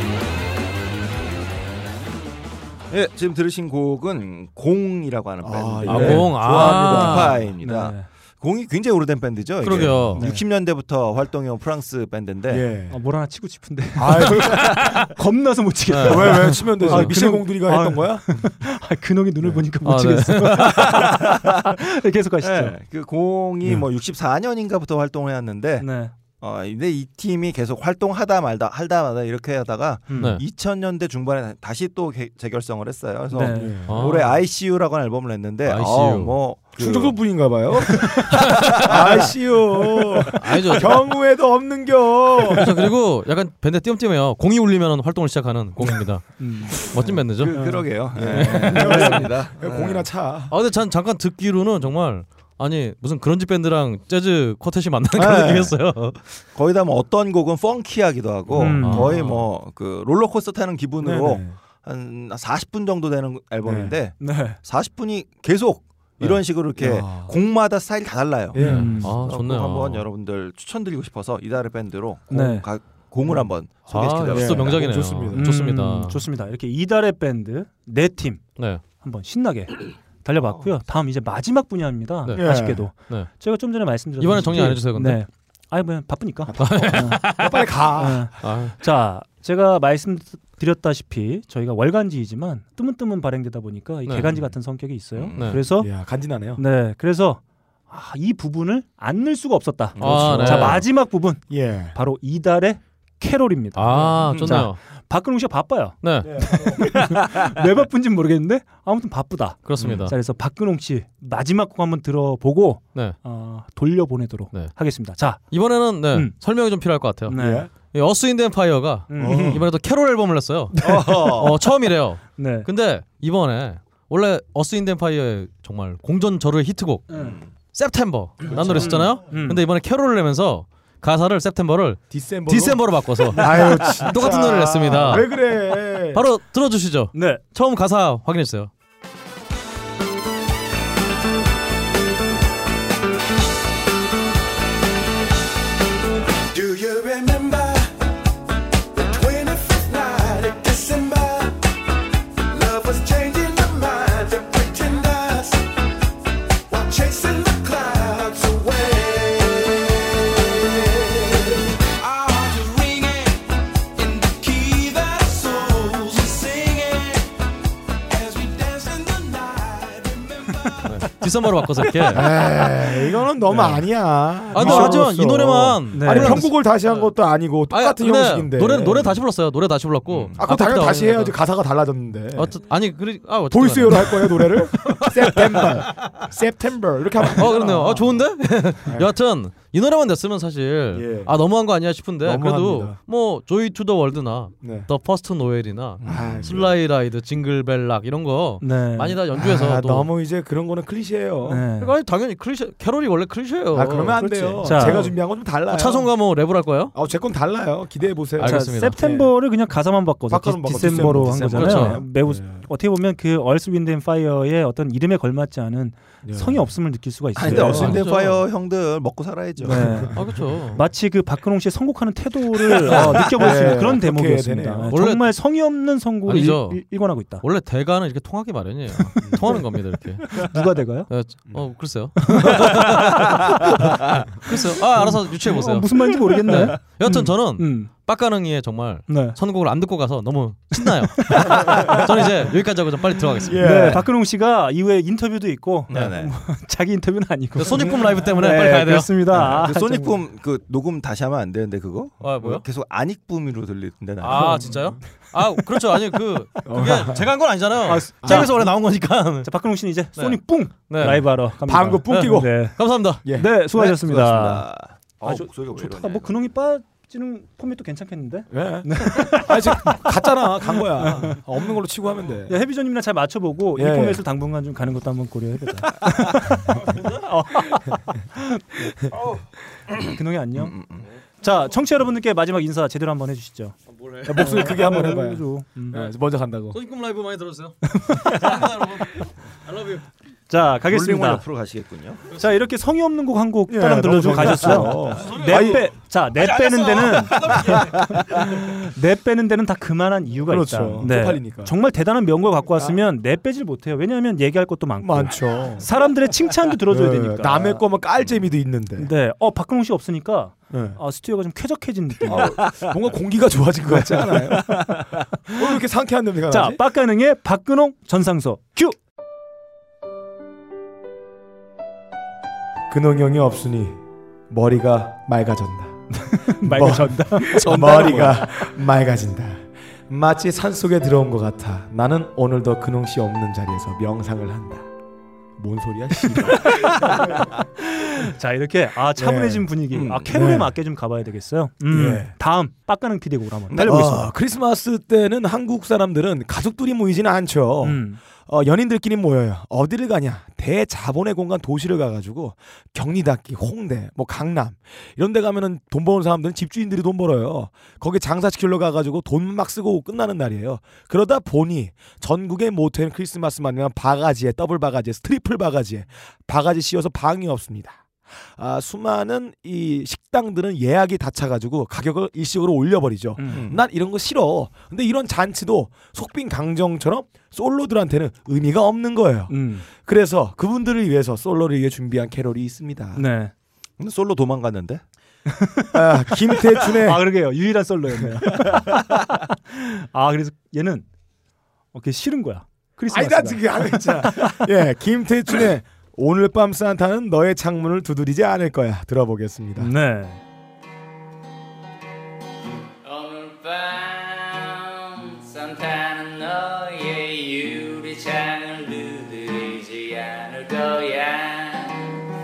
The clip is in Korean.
예, 지금 들으신 곡은 공이라고 하는 밴드. 예. 아, 공. 아. 좋아합니다. 네. 공이 굉장히 오래된 밴드죠. 이게. 그러게요. 네. 60년대부터 활동해온 프랑스 예. 밴드인데. 아, 뭘 하나 치고 싶은데. 아유. 겁나서 못 치겠다. 네. 왜, 왜? 치면 되지. 근홍- 미셸 공들이가 했던 아, 거야? 아, 근홍이 눈을 보니까 못 아, 네. 치겠어. 계속 하시죠. 네. 예. 네, 그 공이 뭐 64년인가부터 활동을 해왔는데 어 근데 이 팀이 계속 활동하다 말다 하다 말다 이렇게 하다가 음. 네. 2000년대 중반에 다시 또 개- 재결성을 했어요. 그래서 네. 올해 아. ICU라고 하는 앨범을 냈는데 ICU. 어, 뭐그 충청도 분인가 봐요. 아시오. 아니죠. 경우에도 없는 겨. 그렇죠. 그리고 약간 밴드 띄엄띄엄해요. 공이 울리면 활동을 시작하는 공입니다. 음. 멋진 밴드죠. 그- 그러게요. 예. 그렇습니다. 네. 공이나 차. 아 근데 전 잠깐 듣기로는 정말 아니 무슨 그런지 밴드랑 재즈 쿼텟이 만나는 그런 네. 느낌이었어요. 거의 다 뭐 어떤 곡은 펑키하기도 하고 음. 거의 아. 뭐 그 롤러코스터 타는 기분으로 네네. 한 40분 정도 되는 앨범인데 네. 네. 40분이 계속 이런 식으로 이렇게 네. 야. 곡마다 스타일 다 달라요. 예. 음. 어, 그래서 아, 좋네요. 꼭 한번 여러분들 추천드리고 싶어서 이달의 밴드로 공, 네. 가- 공을 한번 아, 소개시켜드립니다. 진짜 명작이네요. 좋습니다. 음. 좋습니다. 좋습니다. 이렇게 이달의 밴드 네 팀 한번 신나게 달려봤고요. 다음 이제 마지막 분야입니다. 아. 네. 아쉽게도 네. 제가 좀 전에 말씀드렸 이번에 정리 안 해주세요, 근데. 네. 아니 뭐 바쁘니까. 어, 빨리 아, 가. 어. 자, 제가 말씀드렸다시피 저희가 월간지이지만 뜨문뜨문 발행되다 보니까 이 네. 개간지 같은 성격이 있어요. 네. 그래서 예. 이야, 간지나네요. 네, 그래서 아, 이 부분을 안 넣을 수가 아, 없었다. 그렇죠. 네. 자, 마지막 부분. 예. 바로 이달의 캐롤입니다. 아, 음. 좋네요. 자, 박근홍 씨가 바빠요. 네. 왜 바쁜지 모르겠는데 아무튼 바쁘다. 그렇습니다. 자, 그래서 박근홍 씨 마지막 곡 한번 들어보고 네. 어, 돌려보내도록 하겠습니다. 자, 이번에는 네, 음. 설명이 좀 필요할 것 같아요. 네. 이 네. 예. 어스 인덴 파이어가 음. 이번에도 캐롤 앨범을 냈어요. 어, 처음이래요. 네. 근데 이번에 원래 어스 인덴 파이어의 정말 공전 저루의 히트곡 음. September 라는 그렇죠. 노래 썼잖아요. 음. 근데 이번에 캐롤을 내면서 가사를 September를 디셈버로? 디셈버로 바꿔서 아유, 진짜. 똑같은 노래를 냈습니다. 왜 그래? 바로 들어주시죠. 네. 처음 가사 확인해 주세요. Do you remember the 25th night of December? Love was changing the minds of pretenders while chasing the clouds away. Ours is ringing in the key that our souls are singing as we dance in the night. 디셈버로 바꿔서 이렇게. 네. 에이, 이거는 너무 네. 아니야. 아, 근데 미션으로서. 하지만 이 노래만 아니 네. 편곡을 다시 한 것도 아니고 똑같은 근데 형식인데 노래 노래 다시 불렀어요. 노래 다시 불렀고. 아, 그거 당연히 다시 해야지 가사가 달라졌는데. 어쩌, 아니 그래 아 어쨌든 보이스요로 간에. 할 거예요 노래를? September, September 이렇게 하면 어 그렇네요. 아 좋은데? 여하튼 이 노래만 냈으면 사실 아 너무한 거 아니야 싶은데 그래도 예. 너무합니다. 뭐 조이 투 더 월드나 네. 음. 더 퍼스트 노엘이나 아, 슬라이 라이드 징글벨락 이런 거 네. 많이 다 연주해서 아, 또 너무 이제 그런 거는 클리셰예요. 네. 그러니까 아니, 당연히 클리셰 캐롤이 원래 클리셰예요. 아 그러면 안 돼요. 제가 준비한 건 좀 달라요. 차송가 뭐 랩을 할 거예요? 아, 제 건 달라요. 기대해 보세요. 어, 자, september를 그냥 가사만 바꿔서 바꿔서 디, 바꿔, 셈버로 디셈버, 한 디셈버. 거잖아요. 그렇죠. 매우 어떻게 보면 그 얼스 윈드 앤 파이어의 어떤 이름에 걸맞지 않은 네. 성의 없음을 느낄 수가 있어요. 아니, 근데 어스 인덴 파이어 형들 먹고 살아야죠. 네. 아, 그쵸. 마치 그 박근홍 씨의 선곡하는 태도를 어, 느껴볼 수 있는 네, 그런 그렇게 대목이었습니다. 되네요. 정말 성의 없는 선곡을 일, 아니죠. 일- 일관하고 있다. 원래 대가는 이렇게 통하기 마련이에요. 통하는 겁니다 이렇게. 누가 대가요? 어, 음. 어 글쎄요. 글쎄요. 아 알아서 유추해 보세요. 어, 무슨 말인지 모르겠네. 여하튼 음, 저는 음. 빡가능이의 정말 네. 선곡을 안 듣고 가서 너무 신나요. 저는 이제 여기까지 하고 좀 빨리 들어가겠습니다. 네, 박근홍 씨가 이후에 인터뷰도 있고 네네. 뭐, 자기 인터뷰는 아니고 네, 소닉붐 라이브 때문에 빨리 가야 돼요. 그렇습니다. 아, 네, 그 소닉붐 그 녹음 다시 하면 안 되는데 그거? 아, 뭐요? 계속 아닉붐으로 들리는데 나는. 아 진짜요? 아 그렇죠. 아니 그 그게 제가 한 건 아니잖아요. 아, 짝에서 아. 원래 나온 거니까. 자 박근홍 씨는 이제 네. 소닉 뿡 네. 라이브 하러 갑니다. 방구 뿡 끼고. 감사합니다. 네, 네, 수고하셨습니다. 수고하셨습니다. 아, 아우, 저- 목소리가 왜 좋다. 이러냐, 뭐 근홍이 빠지는 포맷도 괜찮겠는데? 왜? 네. 아니 지금 갔잖아 네, 간 거야. 없는 걸로 치고 하면 돼. 야, 해비전님이랑 잘 맞춰보고 예. 이 포맷을 당분간 좀 가는 것도 한번 고려해보자. 어. 근홍이 안녕. 자, 청취 자 여러분들께 마지막 인사 제대로 한번 해주시죠. 뭘 해? 야, 네, 목소리 크게 한번 해봐요. 해줘. 네. 음. 야, 먼저 간다고. 소닉붐 라이브 많이 들어주세요. 감사합니다 여러분. I love you. 자 롤링원 가겠습니다. 옆으로 가시겠군요. 자 이렇게 성의 없는 곡 한 곡 예, 네, 따라 들려주고 너무 가셨어요. 재밌었어요. 내 아니, 빼, 자내 아니, 안 빼는 했어. 데는 내 빼는 데는 다 그만한 이유가 그렇죠. 있다. 네. 쪽팔리니까. 정말 대단한 명곡 갖고 왔으면 내 빼질 못해요. 왜냐하면 얘기할 것도 많고 많죠. 사람들의 칭찬도 들어줘야 네, 되니까. 남의 거만 깔 재미도 있는데. 네, 어 박근홍 씨 없으니까 네. 아, 스튜디오가 좀 쾌적해진 느낌. 아, 네. 뭔가 공기가 좋아진 것 같지 않아요? 왜 이렇게 상쾌한 냄새가 자, 나지? 빡가능의 박근홍 전상서 큐. 근홍형이 없으니 머리가 맑아졌나. 맑아졌다. 머리가 맑아진다. 마치 산속에 들어온 것 같아. 나는 오늘도 근홍씨 없는 자리에서 명상을 한다. 뭔 소리야? 자 이렇게 아 차분해진 분위기. 아 캐롤에 네. 맞게 좀 가봐야 되겠어요. 음. 예. 다음 빡가는 피디곡으로 한번 달려보겠습니다. 어, 크리스마스 때는 한국 사람들은 가족들이 모이지는 않죠. 음. 어, 연인들끼리 모여요. 어디를 가냐? 대자본의 공간 도시를 가가지고 경리단기, 홍대, 뭐 강남 이런 데 가면은 돈 버는 사람들은 집주인들이 돈 벌어요. 거기 장사 시키러 가가지고 돈 막 쓰고 끝나는 날이에요. 그러다 보니 전국의 모텔 크리스마스만 되면 바가지에 더블 바가지에 트리플 바가지에 바가지 씌워서 방이 없습니다. 아, 수많은 이 식당들은 예약이 다 차가지고 가격을 일시적으로 올려버리죠. 음. 난 이런 거 싫어. 근데 이런 잔치도 속빈 강정처럼 솔로들한테는 의미가 없는 거예요. 음. 음. 그래서 그분들을 위해서 솔로를 위해 준비한 캐롤이 있습니다. 네. 음. 근데 솔로 도망갔는데? 아, 김태춘의 아 그러게요 유일한 솔로였네요. 아 그래서 얘는 어게 싫은 거야. 크리스마스. 아니다 지금 안 했잖아. 예, 김태춘의 오늘 밤 산타는 너의 창문을 두드리지 않을 거야. 들어보겠습니다. 네. 오늘 밤 산타는 너의 유리창을 두드리지 않을 거야